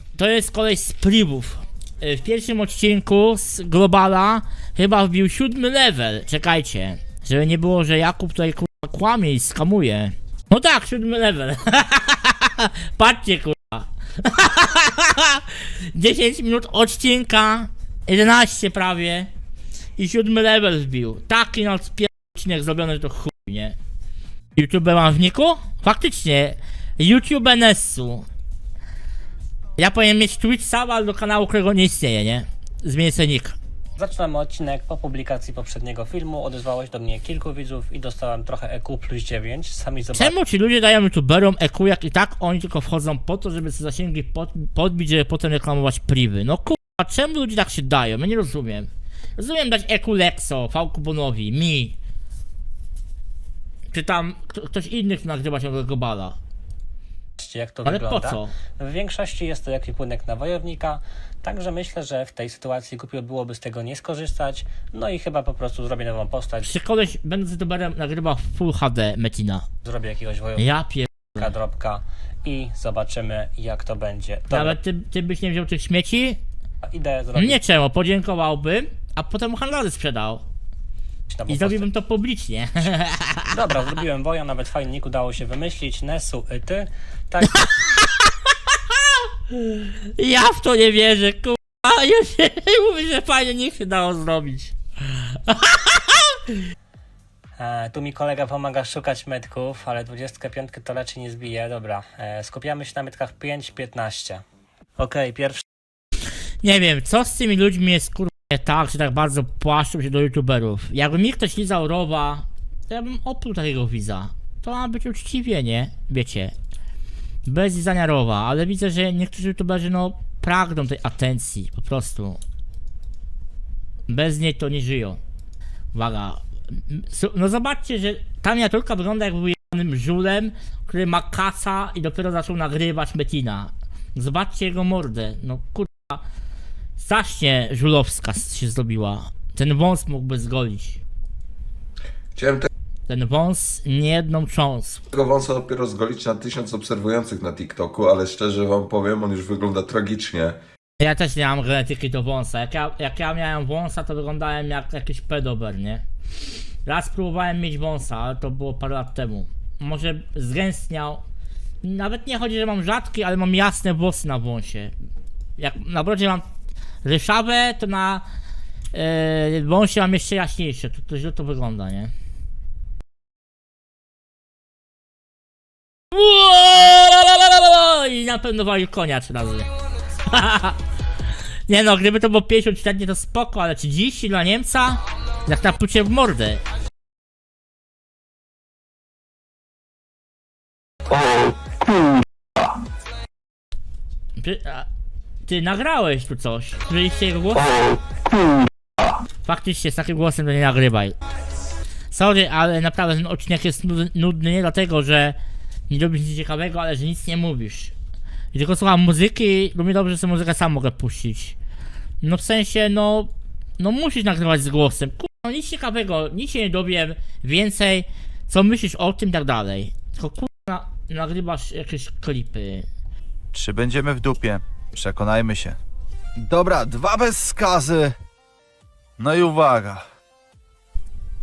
To jest koleś z Privów. Y, W pierwszym odcinku z Globala chyba wbił siódmy level. Czekajcie. Żeby nie było, że Jakub tutaj kurwa kłamie i skamuje. No tak, siódmy level. Patrzcie kurwa. 10 minut odcinka, 11 prawie i siódmy level wbił. Taki no pier- odcinek zrobiony to chuj, nie? YouTube mam w niku? Faktycznie, YouTube NS-u. Ja powinien mieć Twitch sam, ale do kanału, którego nie istnieje, nie? Zmienię sobie nick. Zaczynamy odcinek po publikacji poprzedniego filmu. Odezwało się do mnie kilku widzów i dostałem trochę EQ plus 9. Sami zobaczcie. Czemu ci ludzie dają youtuberom EQ, jak i tak oni tylko wchodzą po to, żeby sobie zasięgi pod, podbić, żeby potem reklamować priwy? No kurwa, czemu ludzie tak się dają? Ja nie rozumiem. Rozumiem dać EQ Lexo, Falkubonowi, mi. Czy tam kto, ktoś inny chce nagrywać tego bala. Jak to Ale po wygląda. co? W większości jest to ekwipunek na wojownika, także myślę, że w tej sytuacji głupio byłoby z tego nie skorzystać. No i chyba po prostu zrobię nową postać, Czy koleś, będąc youtuberem, nagrywa w Full HD Metina? zrobię jakiegoś wojownika, Ja pier... dropka i zobaczymy jak to będzie. Dobra, Nawet ty, ty byś nie wziął tych śmieci? idę zrobić Nie czemu, podziękowałbym, a potem handlarz sprzedał. I zrobiłbym to publicznie. Dobra, zrobiłem woja, nawet fajny nick udało się wymyślić. Nesu i ty. Tak, Ja w to nie wierzę, kurwa. Już mówię, że fajnie niech się dało zrobić. E, tu mi kolega pomaga szukać metków, ale 25 to raczej nie zbije. Dobra, e, skupiamy się na metkach 5-15. Okej, pierwszy Nie wiem, co z tymi ludźmi jest kurwa tak, że tak bardzo płaszczą się do youtuberów. Jakby mi ktoś lizał rowa, to ja bym opluł takiego widza. To ma być uczciwie, nie? Wiecie. Bez lizania rowa, ale widzę, że niektórzy youtuberzy no pragną tej atencji, po prostu. Bez niej to nie żyją. Uwaga. No zobaczcie, że ta miniaturka wygląda jakby był jebanym żulem, który ma kasa i dopiero zaczął nagrywać Metina. Zobaczcie jego mordę. No kurwa. Strasznie żulowska się zrobiła. Ten wąs mógłby zgolić. Chciałem Ten wąs nie jedną cząst. tego wąsa dopiero zgolić na tysiąc obserwujących na TikToku, ale szczerze wam powiem, on już wygląda tragicznie. Ja też nie mam genetyki do wąsa. Jak ja, jak ja miałem wąsa, to wyglądałem jak jakiś pedober, nie? Raz próbowałem mieć wąsa, ale to było parę lat temu. Może zgęstniał. Nawet nie chodzi, że mam rzadki, ale mam jasne włosy na wąsie. Jak na brodzie mam ryszawe, to na e, wąsie mam jeszcze jaśniejsze. To, to źle to wygląda, nie? I na pewno walił konia trzy razy. Nie no, gdyby to było 54 to spoko, ale 30 dla Niemca? Jak na plucie w mordę. Ty, a, ty nagrałeś tu coś. Słyszeliście jego głos? Faktycznie, z takim głosem to nie nagrywaj. Sorry, ale naprawdę ten odcinek jest nud- nudny nie dlatego, że nie robisz nic ciekawego, ale że nic nie mówisz. I tylko słucham muzyki, równie dobrze sobie muzykę sam mogę puścić. No w sensie, no... No musisz nagrywać z głosem. Kurwa, nic ciekawego, nic się nie dowiem więcej, co myślisz o tym i tak dalej. Tylko kurwa, nagrywasz jakieś klipy. Czy będziemy w dupie? Przekonajmy się. Dobra, dwa bez skazy. No i uwaga.